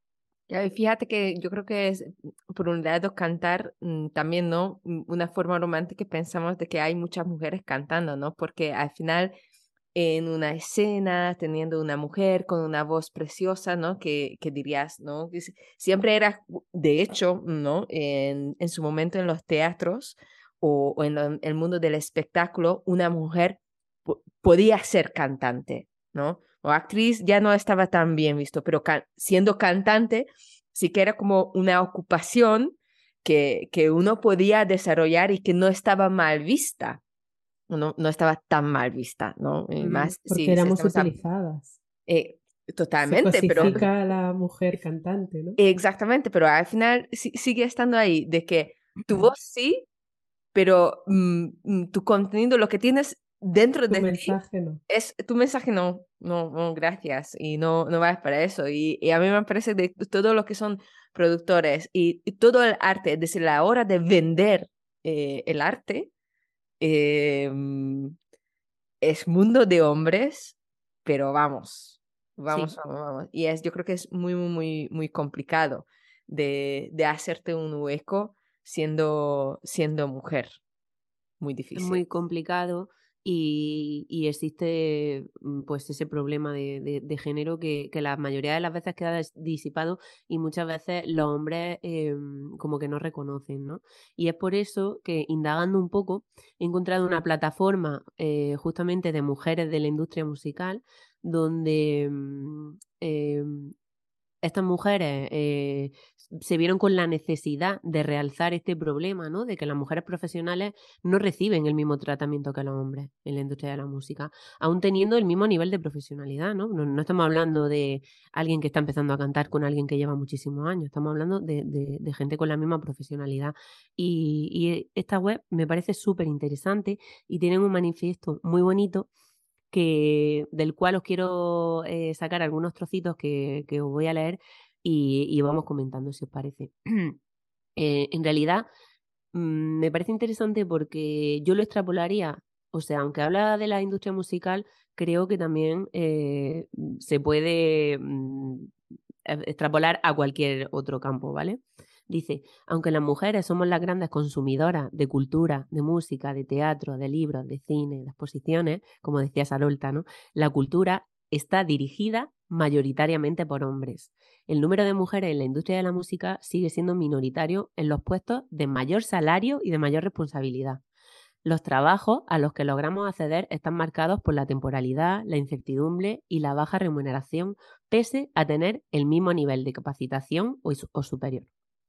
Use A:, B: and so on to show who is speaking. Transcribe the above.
A: Fíjate que yo creo que es, por un lado, cantar mm, también, ¿no? Mm, una forma romántica pensamos de que hay muchas mujeres cantando, ¿no? Porque al final, en una escena, teniendo una mujer con una voz preciosa, ¿no? Que, que dirías, ¿no? Siempre era, de hecho, ¿no? En, en su momento en los teatros o en el mundo del espectáculo, una mujer podía ser cantante, ¿no? O actriz ya no estaba tan bien visto, pero siendo cantante sí que era como una ocupación que, que uno podía desarrollar y que no estaba mal vista. No, no estaba tan mal vista, ¿no?
B: más, porque éramos utilizadas.
A: Eh, totalmente,
B: Se
A: pero...
B: a la mujer cantante, ¿no?
A: Exactamente, pero al final sigue estando ahí, de que tu voz sí, pero mm, mm, tu contenido, lo que tienes dentro
B: tu
A: de
B: mensaje no.
A: es tu mensaje no, no, gracias y no, no vas para eso y, a mí me parece de todo lo que son productores y, todo el arte desde la hora de vender eh, el arte em, es mundo de hombres pero vamos vamos, vamos vamos y es yo creo que es muy muy muy muy complicado de, de hacerte un hueco siendo siendo mujer muy difícil
C: muy complicado y, existe mm, pues ese problema de, género que, la mayoría de las veces queda disipado y muchas veces los hombres em, como que no reconocen, ¿no? Y es por eso que indagando un poco he encontrado una plataforma eh, justamente de mujeres de la industria musical donde em, estas mujeres eh, se vieron con la necesidad de realzar este problema, ¿no? De que las mujeres profesionales no reciben el mismo tratamiento que los hombres en la industria de la música, aún teniendo el mismo nivel de profesionalidad, ¿no? No, estamos hablando de alguien que está empezando a cantar con alguien que lleva muchísimos años, estamos hablando de, gente con la misma profesionalidad. Y, esta web me parece súper interesante y tienen un manifiesto muy bonito que, del cual os quiero eh, sacar algunos trocitos que, que os voy a leer y, vamos comentando si os parece. Eh, en realidad, mm, me parece interesante porque yo lo extrapolaría, o sea, aunque habla de la industria musical, creo que también eh, se puede mm, e, extrapolar a cualquier otro campo, ¿vale? Dice, aunque las mujeres somos las grandes consumidoras de cultura, de música, de teatro, de libros, de cine, de exposiciones, como decía Sarolta, ¿no? La cultura está dirigida mayoritariamente por hombres. El número de mujeres en la industria de la música sigue siendo minoritario en los puestos de mayor salario y de mayor responsabilidad. Los trabajos a los que logramos acceder están marcados por la temporalidad, la incertidumbre y la baja remuneración, pese a tener el mismo nivel de capacitación o, superior.